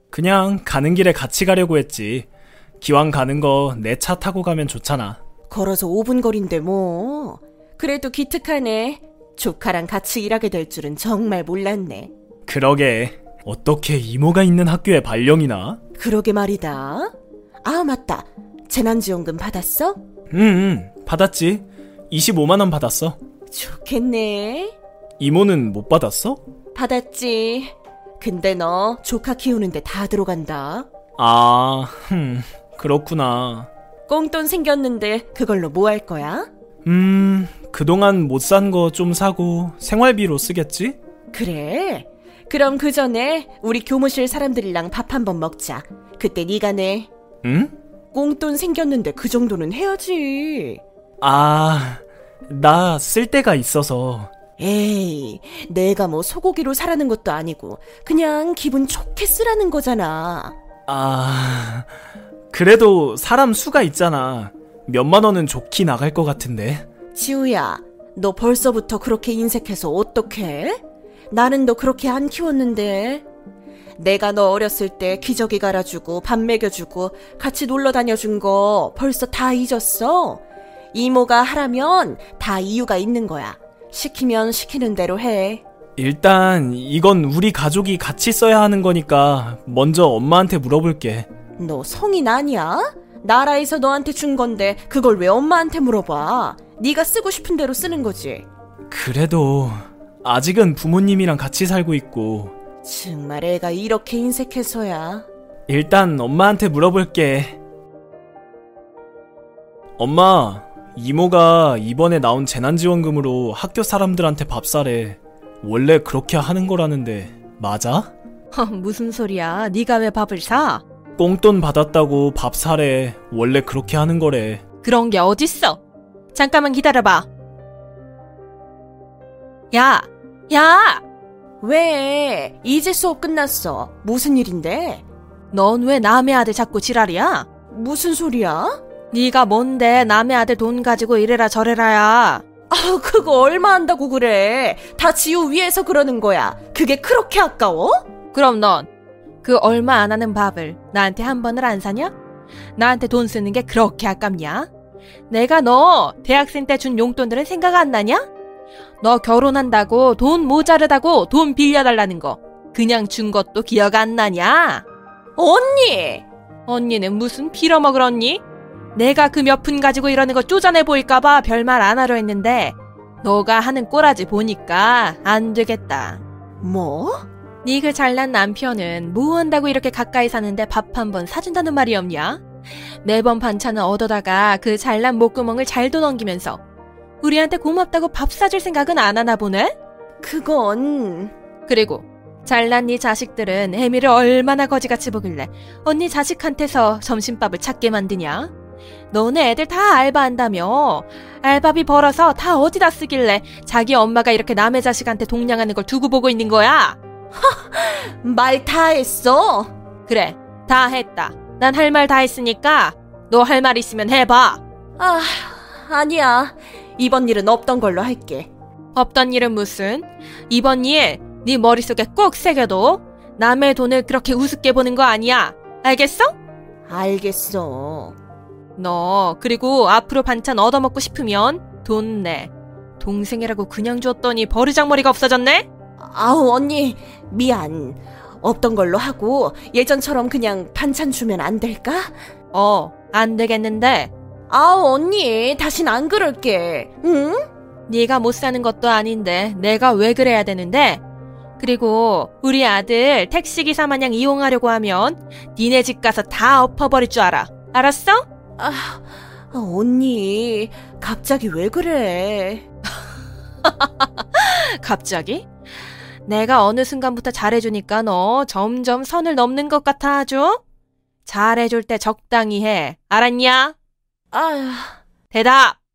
그냥 가는 길에 같이 가려고 했지. 기왕 가는 거 내 차 타고 가면 좋잖아. 걸어서 5분 거리인데 뭐. 그래도 기특하네. 조카랑 같이 일하게 될 줄은 정말 몰랐네. 그러게. 어떻게 이모가 있는 학교에 발령이나? 그러게 말이다. 아, 맞다. 재난지원금 받았어? 응, 응, 받았지. 25만원 받았어. 좋겠네. 이모는 못 받았어? 받았지. 근데 너 조카 키우는데 다 들어간다. 아, 흠, 그렇구나. 꽁돈 생겼는데 그걸로 뭐 할 거야? 음, 그동안 못 산 거 좀 사고 생활비로 쓰겠지? 그래. 그럼 그 전에 우리 교무실 사람들이랑 밥 한번 먹자. 그때 네가 내 응? 꽁돈 생겼는데 그 정도는 해야지. 아, 나 쓸 데가 있어서. 에이, 내가 뭐 소고기로 사라는 것도 아니고 그냥 기분 좋게 쓰라는 거잖아. 아, 그래도 사람 수가 있잖아. 몇만 원은 좋게 나갈 것 같은데. 지우야, 너 벌써부터 그렇게 인색해서 어떡해? 나는 너 그렇게 안 키웠는데. 내가 너 어렸을 때 기저귀 갈아주고 밥 먹여주고 같이 놀러 다녀준 거 벌써 다 잊었어. 이모가 하라면 다 이유가 있는 거야. 시키면 시키는 대로 해. 일단 이건 우리 가족이 같이 써야 하는 거니까 먼저 엄마한테 물어볼게. 너 성인 아니야? 나라에서 너한테 준 건데 그걸 왜 엄마한테 물어봐? 네가 쓰고 싶은 대로 쓰는 거지. 그래도 아직은 부모님이랑 같이 살고 있고 정말 애가 이렇게 인색해서야. 일단 엄마한테 물어볼게. 엄마, 이모가 이번에 나온 재난지원금으로 학교 사람들한테 밥 사래. 원래 그렇게 하는 거라는데 맞아? 허, 무슨 소리야? 네가 왜 밥을 사? 꽁돈 받았다고 밥 사래. 원래 그렇게 하는 거래. 그런 게 어딨어? 잠깐만 기다려봐. 야, 야, 왜? 이제 수업 끝났어. 무슨 일인데? 넌 왜 남의 아들 자꾸 지랄이야? 무슨 소리야? 아, 네가 뭔데 남의 아들 돈 가지고 이래라 저래라야. 아, 그거 얼마 한다고 그래. 다 지우 위해서 그러는 거야. 그게 그렇게 아까워? 그럼 넌 그 얼마 안 하는 밥을 나한테 한 번을 안 사냐? 나한테 돈 쓰는 게 그렇게 아깝냐? 내가 너 대학생 때 준 용돈들은 생각 안 나냐? 너 결혼한다고 돈 모자르다고 돈 빌려달라는 거 그냥 준 것도 기억 안 나냐? 언니! 언니는 무슨 빌어먹을 언니? 내가 그 몇 푼 가지고 이러는 거 쪼잔해 보일까봐 별말 안 하려 했는데 너가 하는 꼬라지 보니까 안 되겠다. 뭐? 니 그 잘난 남편은 뭐 한다고 이렇게 가까이 사는데 밥 한 번 사준다는 말이 없냐? 매번 반찬을 얻어다가 그 잘난 목구멍을 잘도 넘기면서 우리한테 고맙다고 밥 사줄 생각은 안 하나 보네? 그건, 그리고 잘난 네 자식들은 애미를 얼마나 거지같이 보길래 언니 자식한테서 점심밥을 찾게 만드냐? 너네 애들 다 알바한다며 알바비 벌어서 다 어디다 쓰길래 자기 엄마가 이렇게 남의 자식한테 동냥하는 걸 두고 보고 있는 거야? 말 다 했어. 그래, 다 했다. 난 할 말 다 했으니까 너 할 말 있으면 해봐. 아, 아니야. 이번 일은 없던 걸로 할게. 없던 일은 무슨? 이번 일, 네 머릿속에 꼭 새겨둬. 남의 돈을 그렇게 우습게 보는 거 아니야. 알겠어? 알겠어. 너, 그리고 앞으로 반찬 얻어먹고 싶으면 돈 내. 동생이라고 그냥 줬더니 버르장머리가 없어졌네? 아우, 언니, 미안. 없던 걸로 하고, 예전처럼 그냥 반찬 주면 안 될까? 어, 안 되겠는데. 아우, 언니, 다신 안 그럴게. 응? 네가 못 사는 것도 아닌데 내가 왜 그래야 되는데? 그리고 우리 아들 택시기사 마냥 이용하려고 하면 니네 집 가서 다 엎어버릴 줄 알아. 알았어? 아, 언니, 갑자기 왜 그래? 갑자기? 내가 어느 순간부터 잘해주니까 너 점점 선을 넘는 것 같아 아주? 잘해줄 때 적당히 해. 알았냐? 아, 대답!